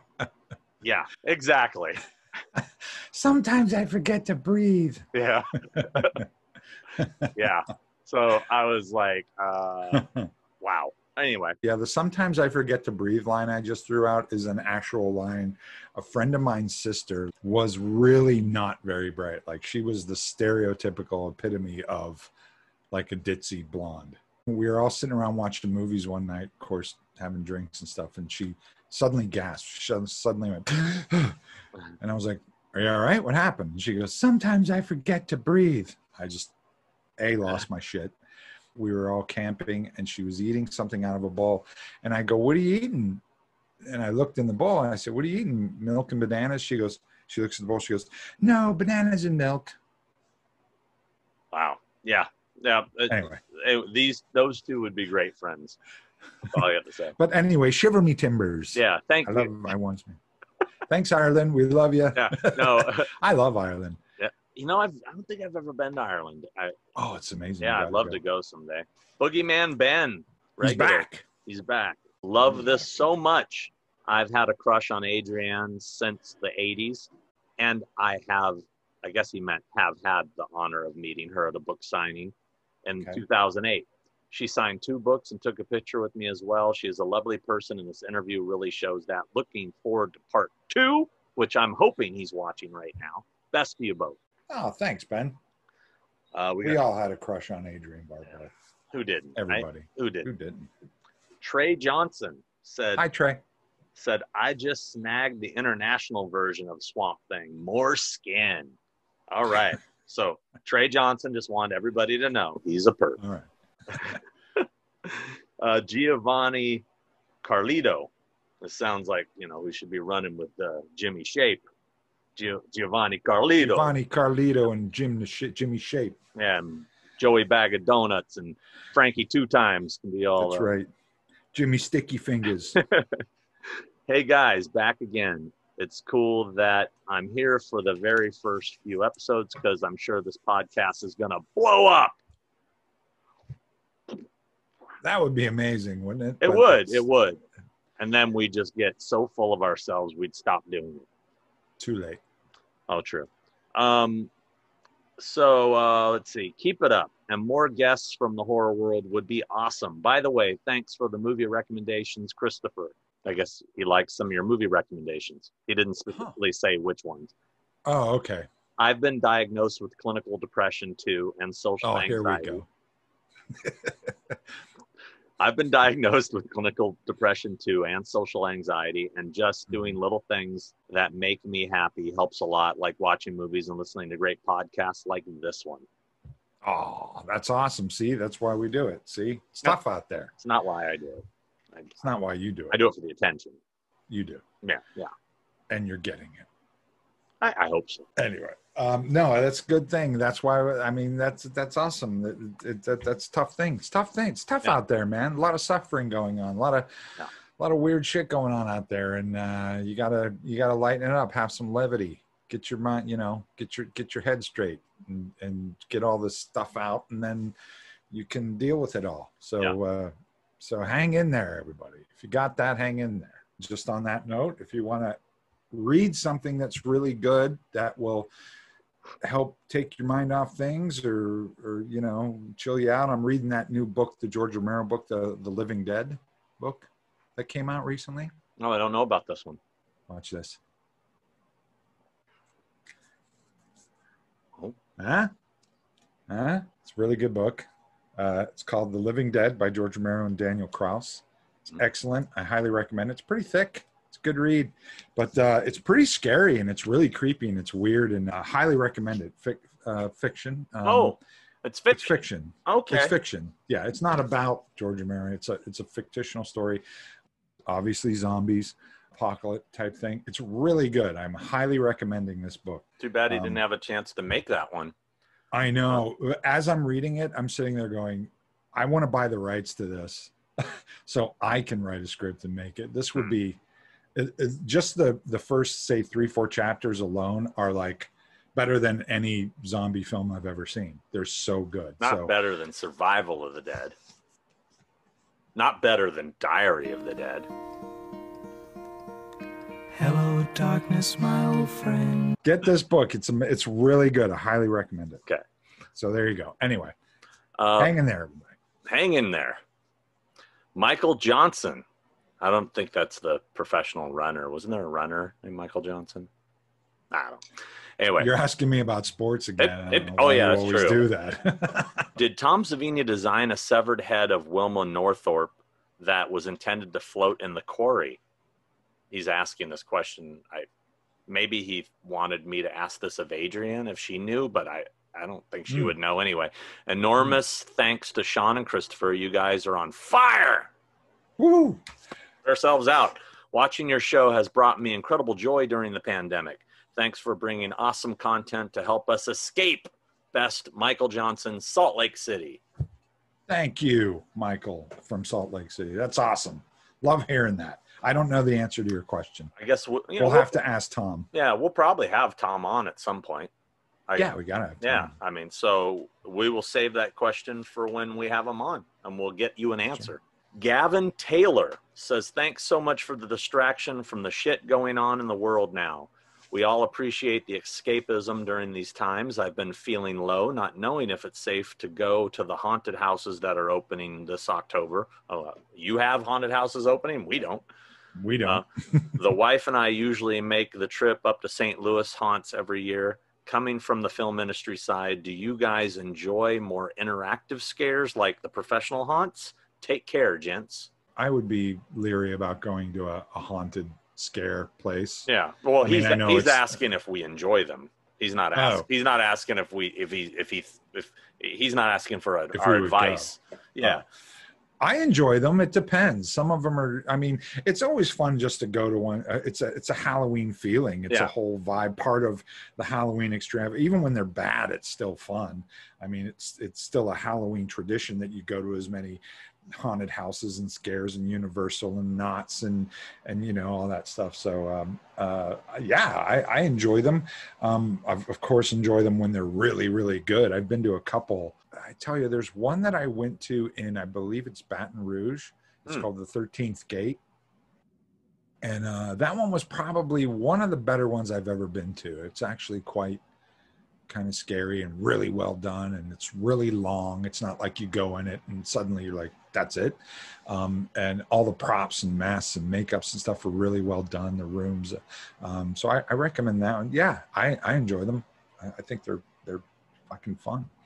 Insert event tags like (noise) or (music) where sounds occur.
yeah, exactly. Sometimes I forget to breathe. Yeah. (laughs) yeah. So I was like, uh, (laughs) wow. Anyway, Yeah, the sometimes I forget to breathe line I just threw out is an actual line. A friend of mine's sister was really not very bright. Like she was the stereotypical epitome of like a ditzy blonde. We were all sitting around watching movies one night, of course, having drinks and stuff, and she suddenly gasped. She suddenly went, (gasps) and I was like, Are you all right? What happened? And she goes, Sometimes I forget to breathe. I just, A, lost my shit we were all camping and she was eating something out of a bowl and i go what are you eating and i looked in the bowl and i said what are you eating milk and bananas she goes she looks at the bowl she goes no bananas and milk wow. Yeah. Yeah. Anyway these, those two would be great friends. That's all I have to say. (laughs) but anyway shiver me timbers Yeah. Thank i you. love i me thanks ireland we love you Yeah. No, (laughs) i love ireland you know, I've, I don't think I've ever been to Ireland. I, oh it's amazing yeah, I'd love go. to go someday. Boogeyman Ben. he's back He's back. Love this so much. I've had a crush on Adrienne since the 80s. And I have, I guess he meant have had the honor of meeting her at a book signing in Okay. 2008. She signed two books and took a picture with me as well. She is a lovely person, and this interview really shows that. Looking forward to part two, which I'm hoping he's watching right now. Best to you both. Oh thanks ben Uh, we, we got, all had a crush on adrienne barbeau who didn't? everybody Who who didn't? didn't Trey Johnson said, hi trey said, I just snagged the international version of Swamp Thing, more skin. All right. (laughs) so Trey Johnson just wanted everybody to know he's a perp. all right (laughs) Uh, Giovanni Carlito. This sounds like, you know, we should be running with uh, Jimmy Shape. Gio- Giovanni Carlito. Giovanni Carlito and Jim the Sh- Jimmy Shape. And Joey Bag of Donuts and Frankie Two Times can be all. That's uh, right. Jimmy Sticky Fingers. (laughs) Hey guys, back again. It's cool that I'm here for the very first few episodes because I'm sure this podcast is going to blow up. that would be amazing, wouldn't it? It But would, it would. And then we just get so full of ourselves, we'd stop doing it. Too late. Oh, true. Um, so uh, let's see. Keep it up, and more guests from the horror world would be awesome. By the way, thanks for the movie recommendations, Christopher. I guess he likes some of your movie recommendations. He didn't specifically say which ones. Oh, okay. I've been diagnosed with clinical depression too and social Oh, here anxiety. we go. (laughs) I've been (laughs) diagnosed with clinical depression too and social anxiety, and just mm-hmm. doing little things that make me happy helps a lot, like watching movies and listening to great podcasts like this one. Oh, that's awesome. See, that's why we do it. See, it's Yeah. tough out there. It's not why I do it. I, It's not why you do it. I do it for the attention. You do, Yeah, yeah. and you're getting it. I, I hope so. Anyway, um, no, that's a good thing. That's why I mean that's that's awesome. That, it, that that's tough thing. It's tough thing. It's tough Yeah. out there, man. A lot of suffering going on. A lot of Yeah. a lot of weird shit going on out there, and uh, you gotta you gotta lighten it up. Have some levity. Get your mind, you know, get your get your head straight, and, and get all this stuff out, and then you can deal with it all. So uh, so hang in there, everybody. If you got that, hang in there. Just on that note, if you want to read something that's really good that will help take your mind off things or or you know chill you out. I'm reading that new book the george romero book the the living dead book that came out recently. No, I don't know about this one. watch this. Oh. huh? Huh? It's a really good book. Uh, it's called the living dead by george romero and daniel kraus it's Mm. excellent. I highly recommend it. It's pretty thick it's a good read but uh, it's pretty scary and it's really creepy and it's weird and I highly recommended Fic- uh, fiction um, oh, it's it's fiction. fiction. Okay. it's fiction. Yeah it's not about george romero it's a it's a fictional story. Obviously zombies apocalypse type thing. It's really good. I'm highly recommending this book. Too bad he Um, didn't have a chance to make that one. i know. As i'm reading it i'm sitting there going i want to buy the rights to this (laughs) so i can write a script and make it. This would Hmm. be it, it- just the the first say three four chapters alone are like better than any zombie film I've ever seen. They're so good. Not so better than Survival of the Dead. Not better than Diary of the Dead. Hello, darkness, my old friend. get this book. It's it's really good. I highly recommend it. Okay. So there you go. Anyway, Uh, hang in there, everybody. hang in there. Michael Johnson. I don't think that's the professional runner. Wasn't there a runner named Michael Johnson? I don't. Anyway, You're asking me about sports again. I don't it- oh, yeah, that's always true. do that. (laughs) did Tom Savini design a severed head of Wilma Northrup that was intended to float in the quarry? He's asking this question. I maybe he wanted me to ask this of Adrienne if she knew, but I I don't think she Hmm. would know anyway. Enormous thanks to Sean and Christopher. You guys are on fire. Woo! Ourselves out. Watching your show has brought me incredible joy during the pandemic. Thanks for bringing awesome content to help us escape. Best Michael Johnson, Salt Lake City. Thank you, Michael from Salt Lake City. That's awesome. Love hearing that. I don't know the answer to your question. I guess we, you know, We'll have to ask Tom. Yeah, we'll probably have Tom on at some point. I, Yeah, we gotta. Yeah, I mean, so we will save that question for when we have him on, and we'll get you an answer. Gavin Taylor says, "Thanks so much for the distraction from the shit going on in the world now. We all appreciate the escapism during these times. I've been feeling low, not knowing if it's safe to go to the haunted houses that are opening this October. Oh, you have haunted houses opening? We don't." We don't. Uh, the wife and I usually make the trip up to St. Louis haunts every year. Coming from the film industry side, do you guys enjoy more interactive scares like the professional haunts? Take care, gents. I would be leery about going to a, a haunted scare place. Yeah. Well, I he's know he's asking if we enjoy them. He's not ask, Oh. he's not asking if we if he if he if he's not asking for a, our would go. advice. Yeah. I enjoy them. It depends. Some of them are. I mean, it's always fun just to go to one. uh, It's a it's a Halloween feeling. It's Yeah. a whole vibe. Part of the Halloween extravaganza. Even when they're bad, it's still fun. I mean, it's it's still a Halloween tradition that you go to as many haunted houses and scares and Universal and Knott's and and you know all that stuff. So um, uh, yeah, I, I enjoy them. Um, I've, of course, enjoy them when they're really really good. I've been to a couple. I tell you, there's one that I went to in I believe it's Baton Rouge. It's Hmm. called the Thirteenth Gate, and uh, that one was probably one of the better ones I've ever been to. It's actually quite kind of scary and really well done and it's really long it's not like you go in it and suddenly you're like that's it um, and all the props and masks and makeups and stuff are really well done the rooms um, so I, I recommend that one yeah i, I enjoy them I, I think they're they're fucking fun